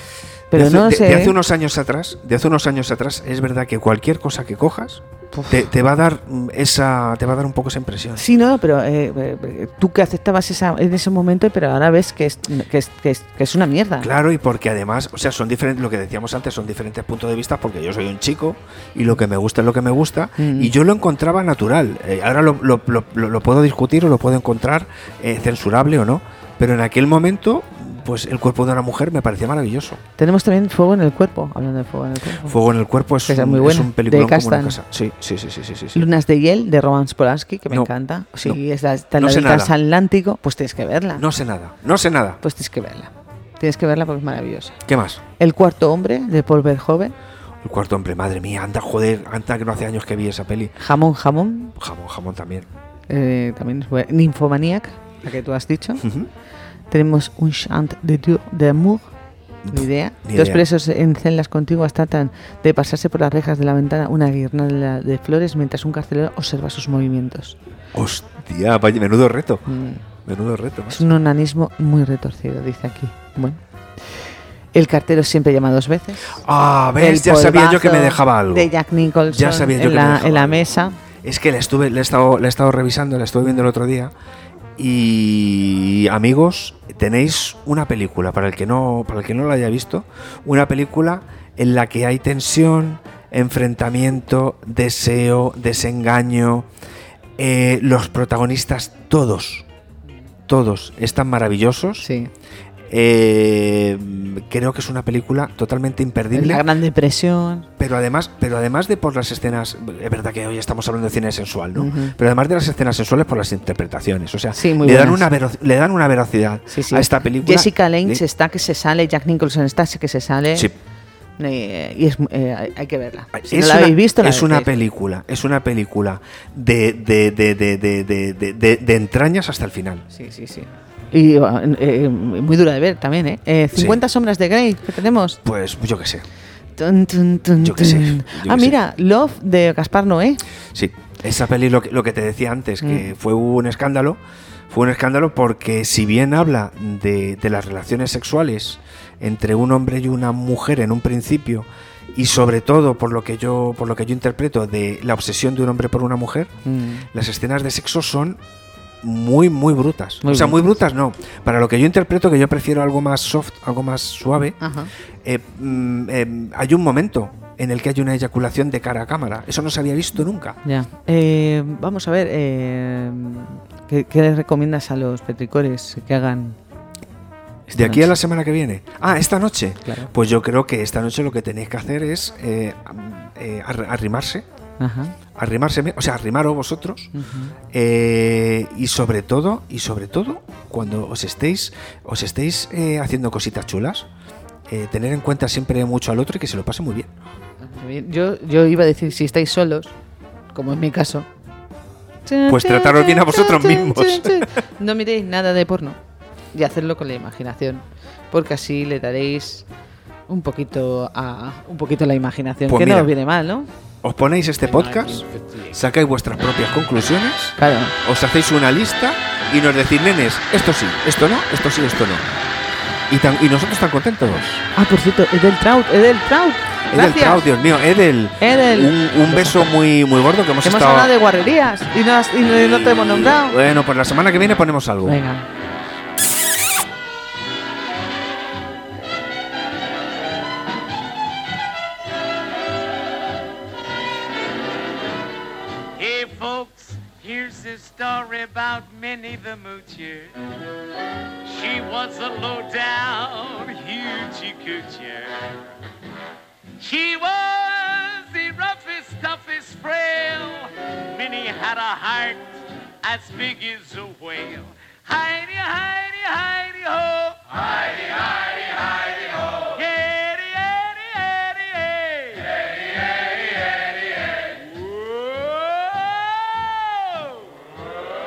pero de hace, no de- sé. ¿eh? de hace unos años atrás, de hace unos años atrás, es verdad que cualquier cosa que cojas Puf. te, te va a dar mm, esa, te va a dar un poco esa impresión. Sí, no, pero eh, eh, tú que aceptabas esa, en ese momento, pero ahora ves que es, que es, que es, que es una mierda. Claro, y porque además, o sea, son diferentes, lo que decíamos antes, son diferentes puntos de vista, porque yo soy un chico y lo que me gusta es lo que me gusta, Mm. y yo lo encontraba natural. Eh, ahora lo, lo- lo- lo- lo puedo discutir o lo puedo encontrar eh, censurable o no, pero en aquel momento, pues el cuerpo de una mujer me parecía maravilloso. Tenemos también Fuego en el Cuerpo, hablando de Fuego en el Cuerpo. Fuego en el cuerpo es, Esa es un, muy es buena, un peliculón de como una Castan. casa. Sí, sí, sí, sí, sí, sí, sí. Lunas de Hiel, de Roman Polanski, que me No, encanta. Sí, no. es la, está No la sé del nada. transatlántico, pues tienes que verla. No sé nada, no sé nada. Pues tienes que verla. Tienes que verla porque es maravillosa. ¿Qué más? El cuarto hombre, de Paul Verhoeven. El cuarto hombre, madre mía, anda, joder, anda que no hace años que vi esa peli. Jamón, jamón. Jamón, jamón también. eh, también es buena. Ninfomaniac, la que tú has dicho. Ujú. Tenemos un chant de Dieu de Amour. Ni idea. ni Dos idea. presos en celdas contiguas tratan de pasarse por las rejas de la ventana una guirnalda de flores mientras un carcelero observa sus movimientos. Hostia, vaya, menudo reto. Mm. Menudo reto. Es macho. un onanismo muy retorcido, dice aquí. Bueno. El cartero siempre llama dos veces. Ah, El ves, ya sabía yo que me polvazo dejaba algo. De Jack Nicholson Ya sabía yo en, que me la, dejaba en la algo. mesa. Es que la estuve, la he estado, la he estado revisando, la estuve viendo el otro día. Y amigos, tenéis una película, para el que no, para el que no la haya visto, una película en la que hay tensión, enfrentamiento, deseo, desengaño. eh, los protagonistas, todos, todos están maravillosos. Sí. Eh, creo que es una película totalmente imperdible. La Gran Depresión. Pero además, pero además de por las escenas, es verdad que hoy estamos hablando de cine sensual, ¿no? Ujú. Pero además de las escenas sensuales por las interpretaciones, o sea, Sí, muy le dan buenas. una vero- le dan una veracidad Sí, sí. a esta película. Jessica Lange Sí. está que se sale, Jack Nicholson está que se sale. Sí. Eh, y es, eh, hay- hay que verla. Si es no la una, habéis visto, la es una veréis. película, es una película de, de, de, de, de, de- de- de- de entrañas hasta el final. Sí, sí, sí. Y eh, eh, muy dura de ver también, ¿eh? Eh, 50 sombras de Grey, que tenemos. Pues yo qué sé. Tun, tun, tun, Yo qué sé, tun. yo ah, qué sé. mira, Love de Gaspar Noé. Sí, esa peli lo que, lo que te decía antes, que fue un escándalo, fue un escándalo porque si bien habla de, de las relaciones sexuales entre un hombre y una mujer en un principio, y sobre todo por lo que yo, por lo que yo interpreto, de la obsesión de un hombre por una mujer, Mm. las escenas de sexo son muy, muy brutas. Muy o sea, muy brutas no. Para lo que yo interpreto, que yo prefiero algo más soft, algo más suave, Ajá. eh, mm, eh, hay un momento en el que hay una eyaculación de cara a cámara. Eso no se había visto nunca. Ya. Eh, vamos a ver, eh, ¿qué, qué les recomiendas a los petricores que hagan? esta De aquí a noche? la semana que viene. Ah, esta noche. Claro. Pues yo creo que esta noche lo que tenéis que hacer es eh, am- eh, ar- arrimarse Ajá. arrimárseme, o sea, arrimaros vosotros Mm. eh, y sobre todo, y sobre todo, cuando os estéis, os estéis eh, haciendo cositas chulas, eh, tener en cuenta siempre mucho al otro y que se lo pase muy bien. Yo, yo iba a decir, si estáis solos, como en mi caso, Pues trataros bien a vosotros mismos. No miréis nada de porno y hacedlo con la imaginación, porque así le daréis un poquito a un poquito a la imaginación, Pues que mira. no os viene mal, ¿no? Os ponéis este podcast, sacáis vuestras propias conclusiones, Claro. os hacéis una lista y nos decís, nenes, esto sí, esto no, esto sí, esto no. Y, tan- y nosotros tan contentos. Ah, por cierto, Edel Trout, Edel Trout. Edel gracias. Trau, Dios mío, Edel. Edel. Un, un beso muy, muy gordo que hemos, Hemos estado. hablado de guarrerías y no, has- y no- no te hemos nombrado. Bueno, pues la semana que viene ponemos algo. Venga. Hey folks, here's a story about Minnie the Moocher. She was a low-down hoochie coocher. She was the roughest, toughest frail. Minnie had a heart as big as a whale. Heidi, Heidi, Heidi, ho!